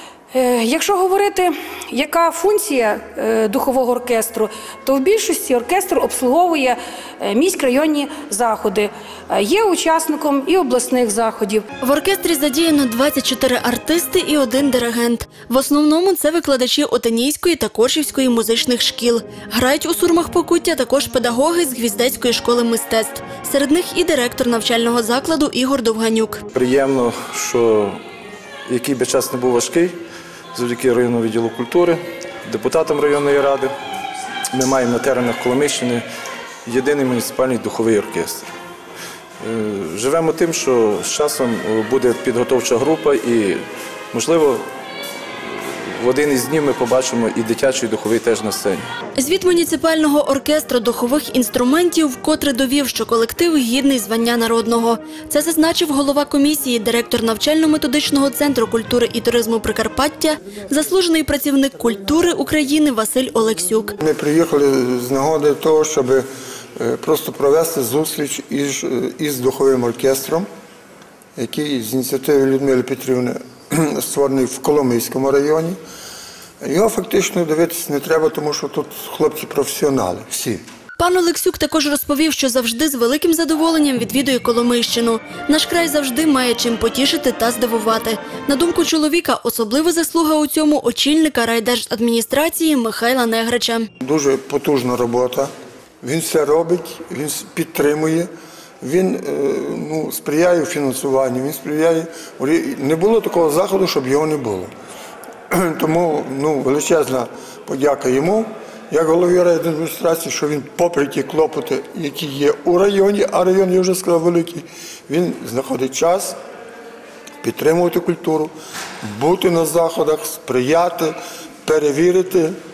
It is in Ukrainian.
Якщо говорити, яка функція е, духового оркестру, то в більшості оркестр обслуговує е, міськрайонні заходи, Е, є учасником і обласних заходів. В оркестрі задіяно 24 артисти і один диригент. В основному це викладачі Отинійської та Коршівської музичних шкіл. Грають у сурмах Покуття також педагоги з Гвіздецької школи мистецтв. Серед них і директор навчального закладу Ігор Довганюк. Приємно, що який би час не був важкий, завдяки районному відділу культури, депутатам районної ради, ми маємо на теренах Коломийщини єдиний муніципальний духовий оркестр. Е, Живемо тим, що з часом буде підготовча група і, можливо, в один із днів ми побачимо і дитячий духовий теж на сцені. Звіт муніципального оркестру духових інструментів вкотре довів, що колектив гідний звання народного. Це зазначив голова комісії, директор навчально-методичного центру культури і туризму Прикарпаття, заслужений працівник культури України Василь Олексюк. Ми приїхали з нагоди того, щоб е, просто провести зустріч із, е, із духовим оркестром, який з ініціативи Людмили Петрівни створений в Коломийському районі. Його фактично дивитися не треба, тому що тут хлопці професіонали, всі. Пан Олексюк також розповів, що завжди з великим задоволенням відвідує Коломийщину. Наш край завжди має чим потішити та здивувати. На думку чоловіка, особлива заслуга у цьому очільника райдержадміністрації Михайла Негрича. Дуже потужна робота. Він все робить, він підтримує, він е, ну, сприяє фінансуванню, він сприяє. Не було такого заходу, щоб його не було. Тому ну, величезна подяка йому, як голові райадміністрації, що він, попри ті клопоти, які є у районі, а район, я вже сказав, великий, він знаходить час підтримувати культуру, бути на заходах, сприяти, перевірити.